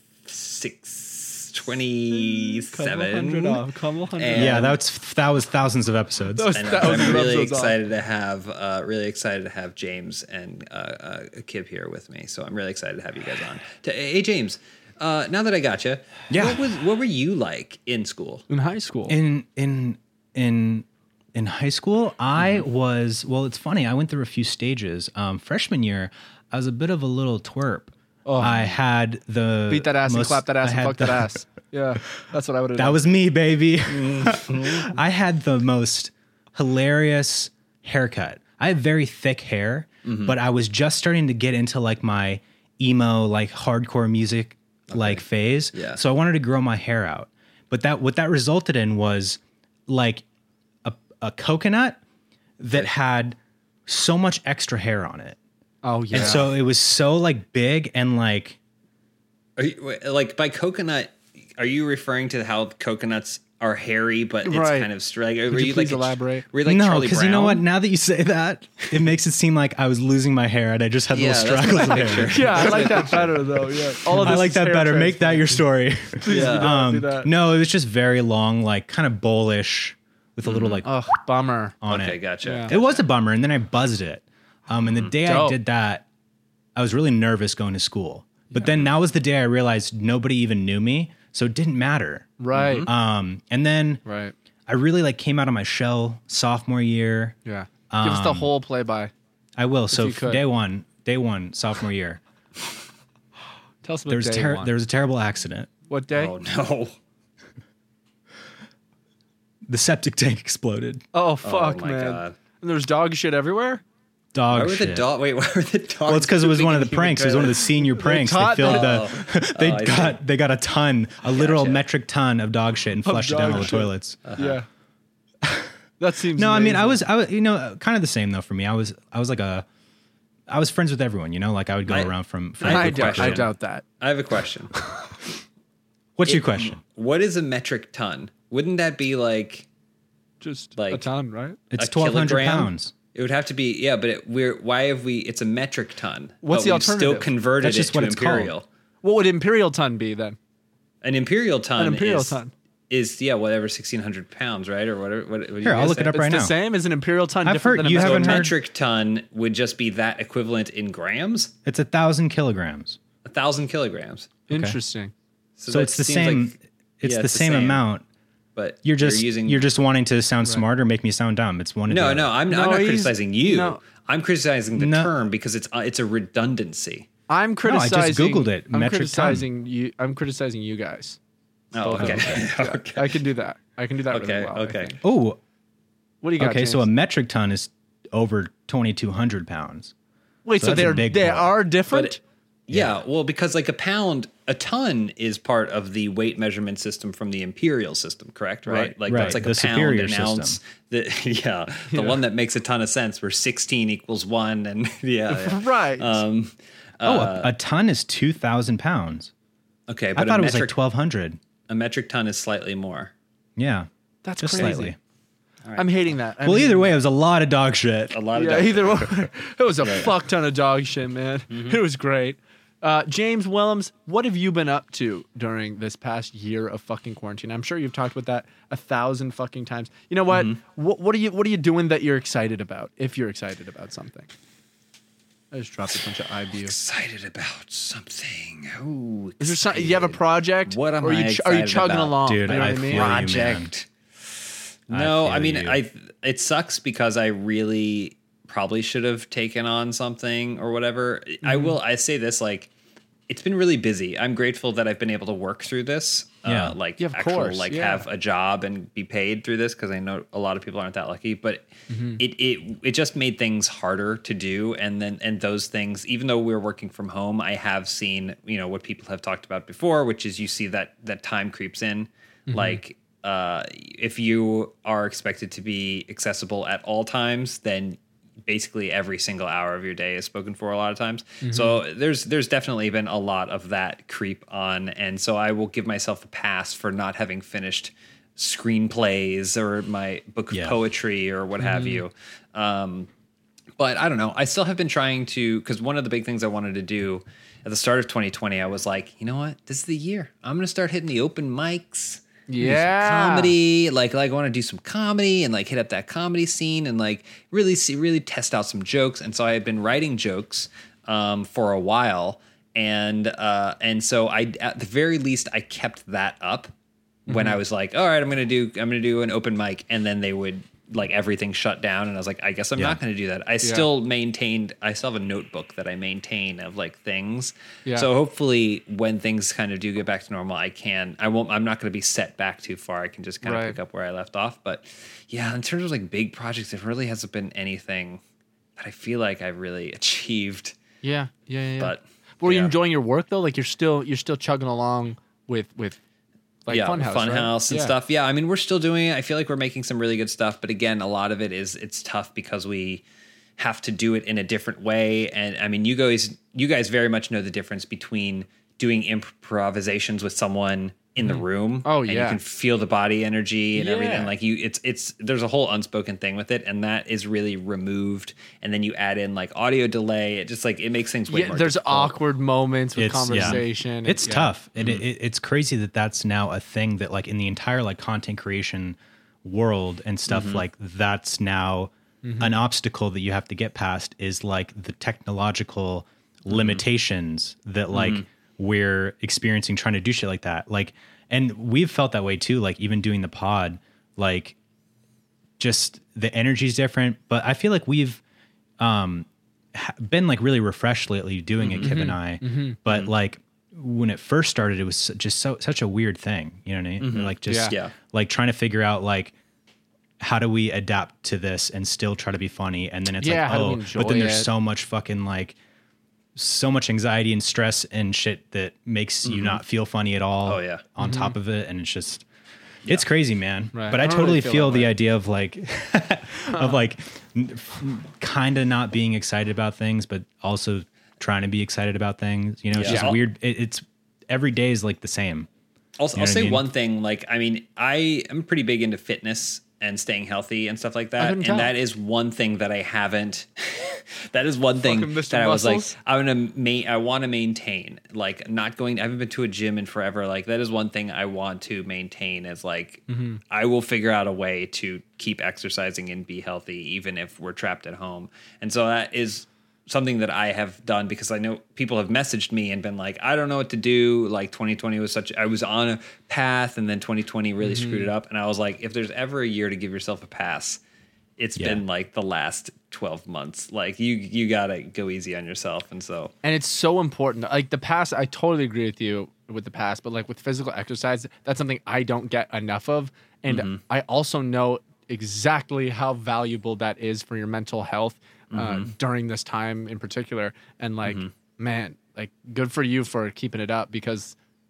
27. Couple hundred off. Couple hundred And- off. Yeah, that's that was thousands of episodes. That was And thousands I'm of really episodes off. excited to have uh, really excited to have James and uh, uh, Kib here with me. So I'm really excited to have you guys on. To, hey James, uh, now that I got you, Yeah. what was what were you like in school? in high school. in in in in high school i Mm-hmm. was well it's funny i went through a few stages um, freshman year i was a bit of a little twerp i had the Oh. beat that ass and most- clap that I ass and had fuck the- that ass. Yeah, that's what I would have that done. was me baby i had the most hilarious haircut i had very thick hair but i was just starting to get into like my emo like hardcore music like phase Yeah. so i wanted to grow my hair out but that what that resulted in was like a coconut that had so much extra hair on it. oh yeah. And so it was so like big and like Are you, wait, like by coconut? Are you referring to how coconuts are hairy, but it's Right. kind of str- like? were you you, like please elaborate? Were you like no, Charlie because you know what? Brown? Now that you say that, it makes it seem like I was losing my hair and I just had Yeah, little that's straggles of my hair. picture. yeah, I like that better though. Yeah, all of I this like is that hair better. Make transplant. that your story. Yeah. Don't do um, that. no, it was just very long, like kind of bowlish with a little like Ugh, bummer. on Okay, it. gotcha. Yeah. It was a bummer, and then I buzzed it. Um, and the day I Dope. did that, I was really nervous going to school. But then that was the day I realized nobody even knew me, so it didn't matter. Right. Um, and then Right. I really like came out of my shell sophomore year. Yeah. Give us the Um, whole play by. I will. So you could. day one, day one, sophomore year, Tell us about there was day ter- one. there was a terrible accident. what day? Oh no! The septic tank exploded. Oh fuck, my man! God. And there's dog shit everywhere. Dog Why were the Oh, shit. dog? Wait, why were the dogs? well, it's because it was one of the pooping in pranks. It was one of the senior pranks. They, taught filled them. the, they Oh, I see. got they got a ton, a literal Gotcha. metric ton of dog shit and flushed it down dog all the shit. toilets. Uh-huh. Yeah. that seems. No, I mean, I amazing. was, I was, you know, kind of the same though for me. I was, I was like a, I was friends with everyone, you know, like I would go I- around from. from I- I Good doubt. I question. doubt that. I have a question. What's your question? What is a metric ton? Wouldn't that be like Just Like- a ton, right? It's a twelve hundred kilogram? pounds. It would have to be yeah, but it, we're why have we? It's a metric ton. What's but the we've Still alternative? converted That's just it to what it's called. imperial. What would imperial ton be then? An imperial ton. An imperial is, ton. is yeah, whatever sixteen hundred pounds, right, or whatever. What, what do you Here, I'll guys look it say? up It's right the now. same as an imperial ton. I've different heard- than a you metric haven't ton? heard- Metric ton would just be that equivalent in grams, It's a thousand kilograms. a thousand kilograms. Interesting. So, So that it's the seems same. like- it's yeah, the same, amount. but You're just you're, using just wanting to sound smart or make me sound dumb. It's one. or the no, other. no. I'm, I'm No, not he's- criticizing you. no. I'm criticizing the No. term because it's uh, it's a redundancy. I'm I just criticizing. Googled it, I'm metric ton. criticizing you. I'm criticizing you guys. Oh, okay. okay. I can do that. I can do that Okay. really well. I okay. think. Oh, What do you got? okay. So a James? metric ton is over twenty two hundred pounds. wait, so so, that's a they're big they boy. are different. Yeah, well, because like a pound, a ton is part of the weight measurement system from the imperial system, correct? Right. Right. Like Right, that's like the a pound, superior an system. ounce. The, yeah, the one that makes a ton of sense, where sixteen equals one, and yeah, yeah. Right. Um, Oh, a, a ton is two thousand pounds. okay, I but thought a it was metric like twelve hundred. a metric ton is slightly more. Yeah, That's just crazy. slightly. I'm hating that. I'm Well, hating either way, it was a lot of dog shit. A lot of Yeah, dog- either way, it was a fuck ton of dog shit, man. Mm-hmm. It was great. Uh, James Willems, what have you been up to during this past year of fucking quarantine? I'm sure you've talked about that a thousand fucking times. You know what? Mm-hmm. What, what are you What are you doing that you're excited about? If you're excited about something, I just dropped a bunch of IBU. excited about something. Ooh, Is there something you have a project? What am or are you, I ch- Are you excited chugging about? along? Dude, you know I what I mean? feel you. project? No, I I, feel mean, you. I it sucks because I Mm-hmm. really probably should have taken on something or whatever. I will. I say this like it's been really busy. I'm grateful that I've been able to work through this. Yeah. Uh, like Yeah, of actual, course, like yeah. have a job and be paid through this because I know a lot of people aren't that lucky. But Mm-hmm. it it it just made things harder to do. And then and those things, even though we were working from home, I have seen you know what people have talked about before, which is you see that that time creeps in, Mm-hmm. like. Uh, if you are expected to be accessible at all times, then basically every single hour of your day is spoken for a lot of times. So there's there's definitely been a lot of that creep on, and so I will give myself a pass for not having finished screenplays or my book of Yeah. poetry or what have you. Um, but I don't know. I still have been trying to because one of the big things I wanted to do at the start of 2020, I was like, you know what, this is the year. I'm gonna start hitting the open mics. do some Yeah. comedy. Like, like I want to do some comedy and like hit up that comedy scene and like really see, really test out some jokes. And so I had been writing jokes um, for a while, and uh, and so I at the very least I kept that up when I was like, all right, I'm gonna do I'm gonna do an open mic, and then they would like everything shut down, and I was like, I guess I'm not gonna do that. I still maintained. I still have a notebook that I maintain of like things. Yeah. So hopefully, when things kind of do get back to normal, I can. I won't. I'm not gonna be set back too far. I can just kind Right. of pick up where I left off. But yeah, in terms of like big projects, there really hasn't been anything that I feel like I really achieved. Yeah, yeah, yeah. yeah. But were you yeah. enjoying your work though? Like you're still you're still chugging along with with like yeah, Funhouse, right? Funhouse and Yeah. stuff. Yeah, I mean, we're still doing it. I feel like we're making some really good stuff, but again, a lot of it is it's tough because we have to do it in a different way. And I mean, you guys, you guys very much know the difference between doing improvisations with someone in the room. Oh, and yeah. you can feel the body energy and Yeah. everything. Like you, it's it's there's a whole unspoken thing with it, and that is really removed. And then you add in like audio delay. It just like it makes things way Yeah, more. there's difficult. awkward moments with It's- yeah. conversation. it's Yeah. Mm. tough and it, it, it's crazy that that's now a thing that like in the entire like content creation world and stuff Mm-hmm. like that's now an obstacle that you have to get past is like the technological Mm-hmm. limitations that like we're experiencing trying to do shit like that like and we've felt that way too like even doing the pod like just the energy's different but i feel like we've um, been like really refreshed lately doing Mm-hmm. it, Kip and I. But like when it first started, it was su- just so such a weird thing. You know what I mean? Mm-hmm. Like just Yeah. Yeah. like trying to figure out like how do we adapt to this and still try to be funny? And then it's Yeah, like how do we oh, enjoy but then there's it? so much fucking like so much anxiety and stress and shit that makes you Mm-hmm. not feel funny at all. Oh, yeah. On top of it, and it's just. It's crazy, man. Right. But I, I don't totally really feel, feel that the way. idea of like, of like, kind of not being excited about things, but also trying to be excited about things. You know, it's Yeah. just weird. It, it's every day is like the same. I'll, I'll what I say mean? one thing. Like, I mean, I am pretty big into fitness and staying healthy and stuff like that. couldn't And tell. that is one thing that I haven't. that is one thing Fucking Mr. that I was like, Muscles. I'm gonna ma- I want to maintain. Like, not going. I haven't been to a gym in forever. Like, that is one thing I want to maintain. Is like, Mm-hmm. I will figure out a way to keep exercising and be healthy, even if we're trapped at home. And so that is something that I have done because I know people have messaged me and been like, I don't know what to do. Like 2020 was such, I was on a path and then 2020 really Mm-hmm. screwed it up. And I was like, if there's ever a year to give yourself a pass, it's Yeah. been like the last 12 months. Like you, you gotta go easy on yourself. And so, and it's so important. Like the past, I totally agree with you with the past, but like with physical exercise, that's something I don't get enough of, and Mm-hmm. I also know exactly how valuable that is for your mental health Mm-hmm. uh, during this time in particular. And like, man, like good for you for keeping it up because,